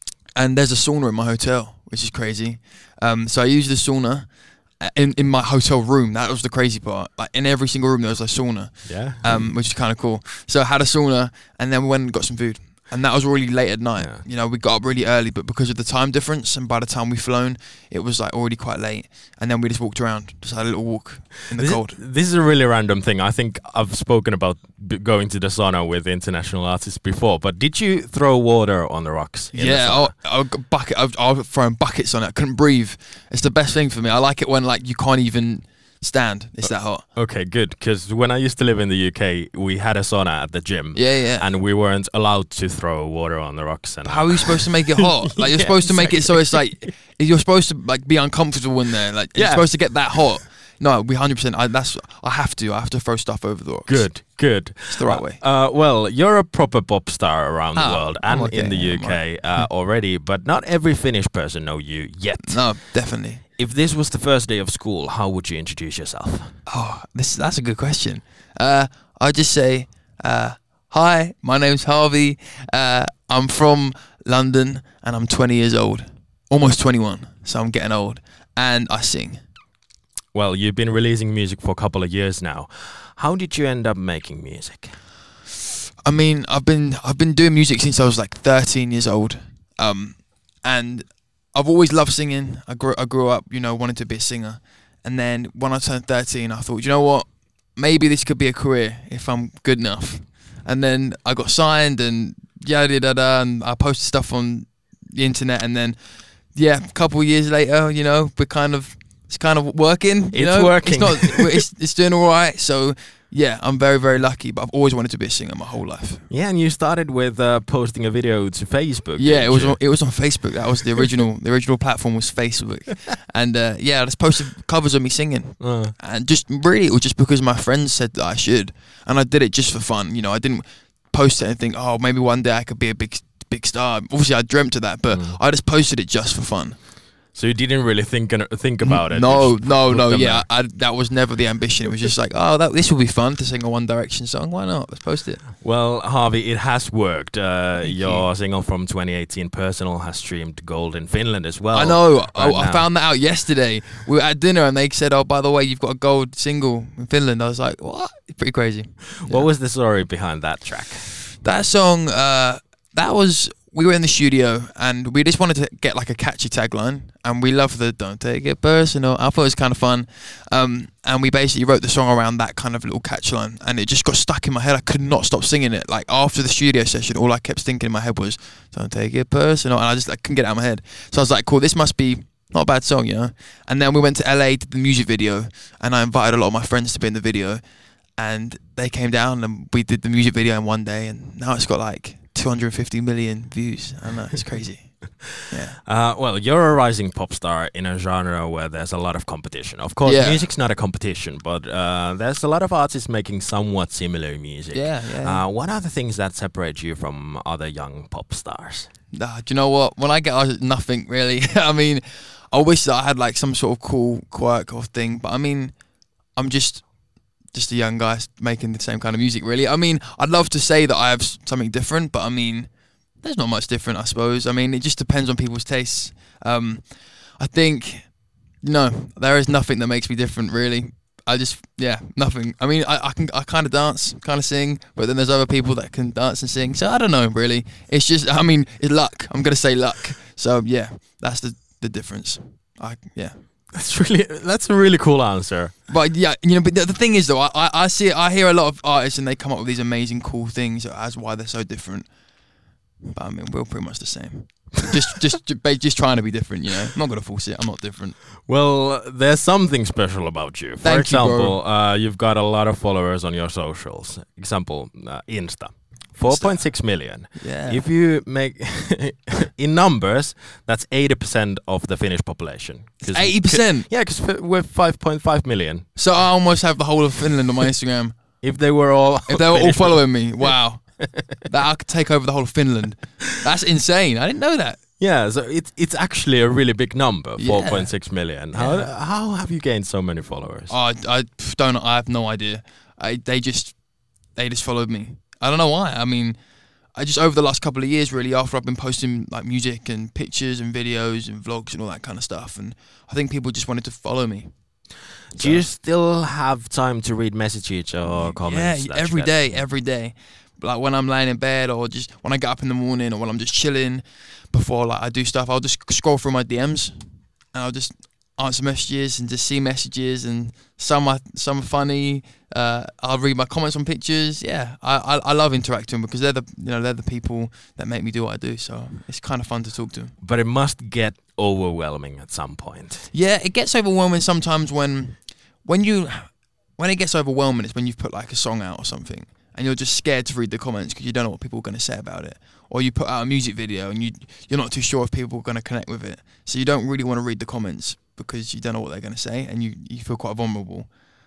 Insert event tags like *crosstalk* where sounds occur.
and there's a sauna in my hotel, which is crazy. Um, so I used the sauna uh, in in my hotel room. That was the crazy part. Like in every single room, there was a sauna, Yeah. um, which is kind of cool. So I had a sauna, and then we went and got some food. And that was really late at night. Yeah. You know, we got up really early, but because of the time difference, and by the time we flown, it was like already quite late. And then we just walked around, just had a little walk in the this, cold. this is a really random thing. I think I've spoken about b- going to the sauna with international artists before, but did you throw water on the rocks? in the Yeah. I'll, I'll bucket. I'll, I'll throwing buckets on it. I couldn't breathe. It's the best thing for me. I like it when like you can't even stand. It's that hot. Okay, good. Because when I used to live in the UK, we had a sauna at the gym. Yeah, yeah. And we weren't allowed to throw water on the rocks. And How are you supposed to make it *laughs* hot? Like you're Yeah, supposed to make it so it's like you're supposed to like be uncomfortable in there. Like you're supposed to get that hot. No, we hundred percent. I that's I have to. I have to throw stuff over the rocks. Good, good. It's the right way. Uh, well, you're a proper pop star around the Oh, world and okay, in the UK uh, already, but not every Finnish person know you yet. No, definitely. If this was the first day of school, how would you introduce yourself? Oh, this that's a good question. Uh, I just say, uh, hi, my name's Harvey. Uh, I'm from London and I'm 20 years old, almost 21, so I'm getting old, and I sing. Well, you've been releasing music for a couple of years now. How did you end up making music? I mean, I've been I've been doing music since I was like 13 years old, um, and I've always loved singing. I grew I grew up, you know, wanting to be a singer, and then when I turned 13, I thought, you know what, maybe this could be a career if I'm good enough. And then I got signed, and yada yada and I posted stuff on the internet, and then yeah, a couple of years later, you know, we're kind of it's kind of working. you It's know? working. It's not. *laughs* It's, it's doing all right. So yeah, I'm very very lucky. But I've always wanted to be a singer my whole life. Yeah, and you started with uh, posting a video to Facebook. Yeah, it was you? on, it was on Facebook. That was the original. *laughs* the original platform was Facebook, *laughs* and uh, yeah, I just posted covers of me singing, Uh, and just really it was just because my friends said that I should, and I did it just for fun. You know, I didn't post it and think, oh, maybe one day I could be a big big star. Obviously, I dreamt of that, but Mm. I just posted it just for fun. So you didn't really think think about it. No, no, no. Yeah. I, that was never the ambition. It was just like, oh, that this will be fun to sing a One Direction song. Why not? Let's post it. Well, Harvey, it has worked. Uh, your single from 2018, "Personal," has streamed gold in Finland as well. I know. right oh, I found that out yesterday. We were at dinner and they said, "Oh, by the way, you've got a gold single in Finland." I was like, "What?" It's pretty crazy. What was the story behind that track? That song, uh, that was we were in the studio and we just wanted to get like a catchy tagline, and we love the "Don't take it personal." I thought it was kind of fun, um, and we basically wrote the song around that kind of little catchline, and it just got stuck in my head. I could not stop singing it. Like after the studio session, all I kept thinking in my head was "Don't take it personal," and I just like, couldn't get it out of my head. So I was like, "Cool, this must be." Not a bad song, you know. And then we went to LA, did the music video, and I invited a lot of my friends to be in the video, and they came down and we did the music video in one day, and now it's got like 250 million views. I know it's crazy. *laughs* Yeah. Uh, well, you're a rising pop star in a genre where there's a lot of competition. Of course, Yeah. music's not a competition, but uh, there's a lot of artists making somewhat similar music. Yeah, yeah. Uh, what are the things that separate you from other young pop stars? Nah, do you know what? When I get out, nothing really. *laughs* I mean, I wish that I had like some sort of cool quirk or thing, but I mean, I'm just just a young guy making the same kind of music. Really, I mean, I'd love to say that I have something different, but I mean, there's not much different, I suppose. I mean, it just depends on people's tastes. Um, I think no, there is nothing that makes me different, really. I just, yeah, nothing. I mean, I, I can, I kind of dance, kind of sing, but then there's other people that can dance and sing. So I don't know, really. It's just, I mean, it's luck. I'm gonna say luck. So yeah, that's the the difference. I yeah. That's really that's a really cool answer. But yeah, you know, but the, the thing is though, I, I, I see, I hear a lot of artists and they come up with these amazing, cool things as why they're so different. But I mean, we're pretty much the same. just, *laughs* just, just trying to be different. You know, I'm not gonna force it. I'm not different. Well, there's something special about you. For Thank you, example, uh, you've got a lot of followers on your socials. Example, uh, Insta. 4.6 million. Yeah. If you make *laughs* in numbers, that's 80% of the Finnish population. 80%? Yeah, because we're 5.5 million. So I almost have the whole of Finland on my Instagram. If they were all If they were all following me, wow, *laughs* that I could take over the whole of Finland. That's insane. I didn't know that. Yeah, so it's it's actually a really big number, Yeah. 4.6 million. How how have you gained so many followers? Oh, I, I don't. I have no idea. I, they just they just followed me. I don't know why. I mean, I just over the last couple of years, really, after I've been posting like music and pictures and videos and vlogs and all that kind of stuff, and I think people just wanted to follow me. Do you still have time to read messages or comments? Yeah, every day, every day. Like when I'm laying in bed, or just when I get up in the morning, or when I'm just chilling before like I do stuff, I'll just scroll through my DMs, and I'll just answer messages and just see messages, and some are some are funny. Uh, I'll read my comments on pictures. Yeah, I, I I love interacting because they're the you know they're the people that make me do what I do. So it's kind of fun to talk to. But it must get overwhelming at some point. Yeah, it gets overwhelming sometimes when when you when it gets overwhelming it's when you've put like a song out or something and you're just scared to read the comments because you don't know what people are going to say about it or you put out a music video and you you're not too sure if people are going to connect with it so you don't really want to read the comments because you don't know what they're going to say and you you feel quite vulnerable